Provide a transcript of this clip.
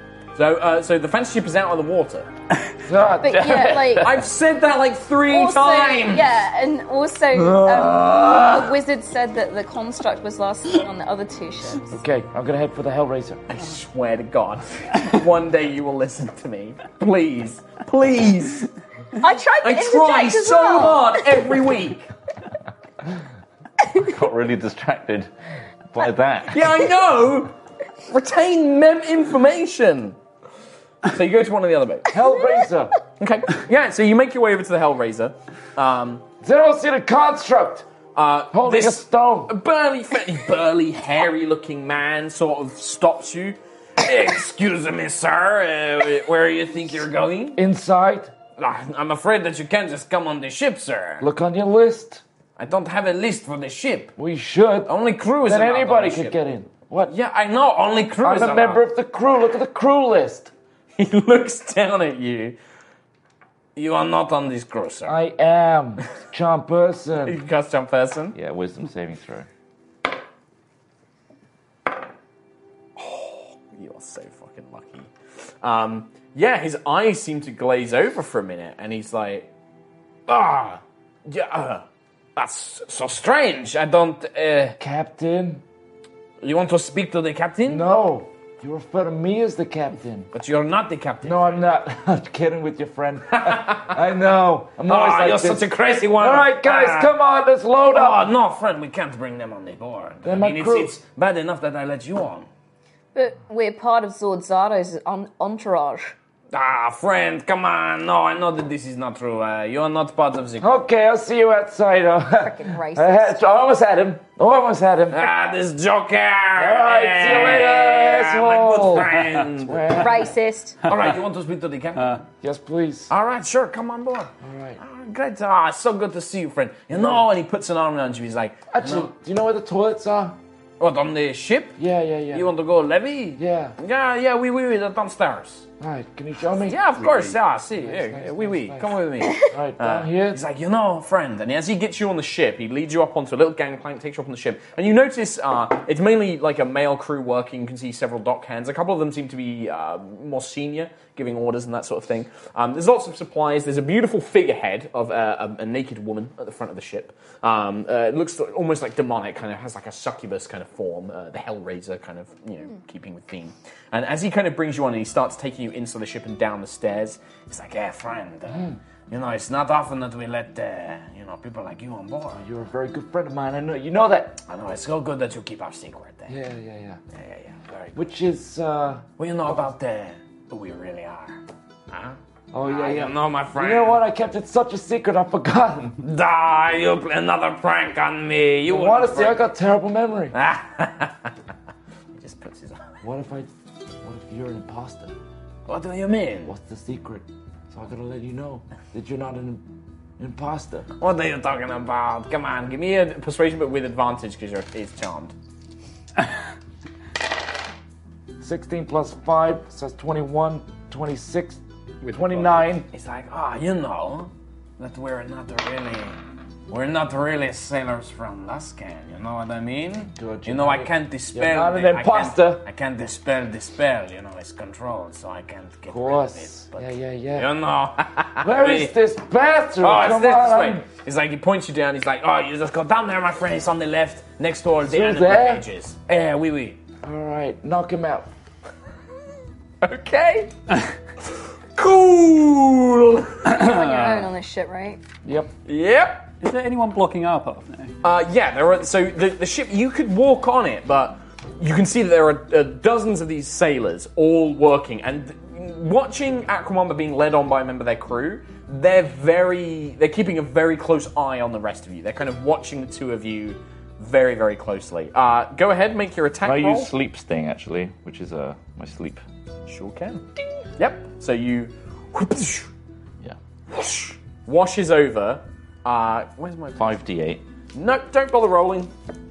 So, uh, so the fancy ship is out on the water. Ah, But yeah, like. I've said that like three also, times. yeah, and also, um, the wizard said that the construct was last seen on the other two ships. okay, I'm gonna head for the Hellraiser. I swear to God, one day you will listen to me. Please, please. I tried to I interject try as so well. hard every week. Got really distracted by that. Yeah, I know. Retain mem information. So you go to one of the other boats. Hellraiser! Okay. Yeah. So you make your way over to the Hellraiser. Um, Then I'll see the construct! uh, Holding a this stone! burly, fairly burly, hairy-looking man sort of stops you. Excuse me, sir. Uh, where do you think you're going? Inside, Ah, I'm afraid that you can't just come on the ship, sir. look on your list. I don't have a list for the ship. We should. Only crew is Then allowed on anybody the could ship. get in. What? Yeah, I know. Only crew I'm is a allowed. member of the crew. Look at the crew list. He looks down at you. You are not on this crew, sir. I am John Person. Custom person. Yeah, wisdom saving throw. You are so fucking lucky. Um, yeah, his eyes seem to glaze over for a minute, and he's like, ah, yeah, uh, that's so strange. I don't. Uh, Captain? you want to speak to the captain? No. You refer to me as the captain. But you're not the captain. No, I'm not. I'm kidding with your friend. I know. I'm always Ah, like you're this. such a crazy one. All right, guys, Ah. come on. Let's load up. Oh no, friend, we can't bring them on the board. I They're my mean, it's, crew. it's bad enough that I let you on. But we're part of Zord Zardo's en- entourage. Ah, friend, come on. No, I know that this is not true. Uh, you are not part of the. Okay, I'll see you outside. Oh. racist. I, had, I almost had him. Oh, I almost had him. Ah, this Joker! right, see you later, Yeah, my asshole. good friend. Racist. All right, you want to speak to the captain? Yes, please. All right, sure, come on board. All right. great. Ah, so good to see you, friend. You know, and he puts an arm around you. He's like, Actually, do you know where the toilets are? what, on the ship? Yeah, yeah, yeah. You want to go levy? Yeah. Yeah, yeah, we, we, we, downstairs. All right, can you show me? Yeah, of course, yeah, see, yeah, nice, we, we, nice. come with me. All right, down here. He's like, you know, friend. And as he gets you on the ship, he leads you up onto a little gangplank, takes you up on the ship. And you notice uh, it's mainly like a male crew working. You can see several dock hands. A couple of them seem to be uh, more senior, giving orders and that sort of thing. Um, there's lots of supplies. There's a beautiful figurehead of uh, a, a, a naked woman at the front of the ship. Um, uh, it looks almost like demonic, kind of has like a succubus kind of form, uh, the Hellraiser kind of, you know, keeping with theme. And as he kind of brings you on and he starts taking you into the ship and down the stairs. He's like, "Yeah, friend, uh, you know, it's not often that we let uh, you know people like you on board. You're a very good friend of mine. I know you know that. I know it's so good that you keep our secret. Eh? Yeah, yeah, yeah. yeah, yeah, yeah. Very good. Which is uh What do you know about uh, who we really are? Huh? oh yeah, I yeah. don't know, my friend. You know what? I kept it such a secret. I forgot. Die, you play another prank on me. You Honestly, I got terrible memory. He just puts his arm. What if I? What if you're an imposter? What do you mean? What's the secret? So I gotta let you know that you're not an imposter. What are you talking about? Come on, give me a persuasion, but with advantage because you're he's charmed. 16 plus 5 says 21, 26, With 29. It's like, ah, you know, that we're not really, we're not really sailors from Lascan. You know what I mean? Good, You you know, I know. can't dispel. not an the- I can't- imposter. I can't dispel dispel. You know, it's controlled, so I can't get Of course. rid of Yeah, it. yeah, But yeah. you know, Where is this bathroom? Oh, it's Come this, on, this I'm- way. It's like he points you down. He's like, oh, you just go down there, my friend. It's on the left, next door, the Through animal there? pages. Eh, Yeah, we we. All right, knock him out. Okay. cool. on your own on this ship, right? Yep. Yep. Is there anyone blocking our path now? Uh, yeah, there are. So the, the ship, you could walk on it, but you can see that there are uh, dozens of these sailors all working and watching Aquamamba being led on by a member of their crew. They're very, they're keeping a very close eye on the rest of you. They're kind of watching the two of you very, very closely. Uh, go ahead, make your attack I roll. use sleep sting actually, which is uh, my sleep. Sure can. Yep. So you Yeah. washes over. Uh, where's my? Five d8 No, don't bother rolling.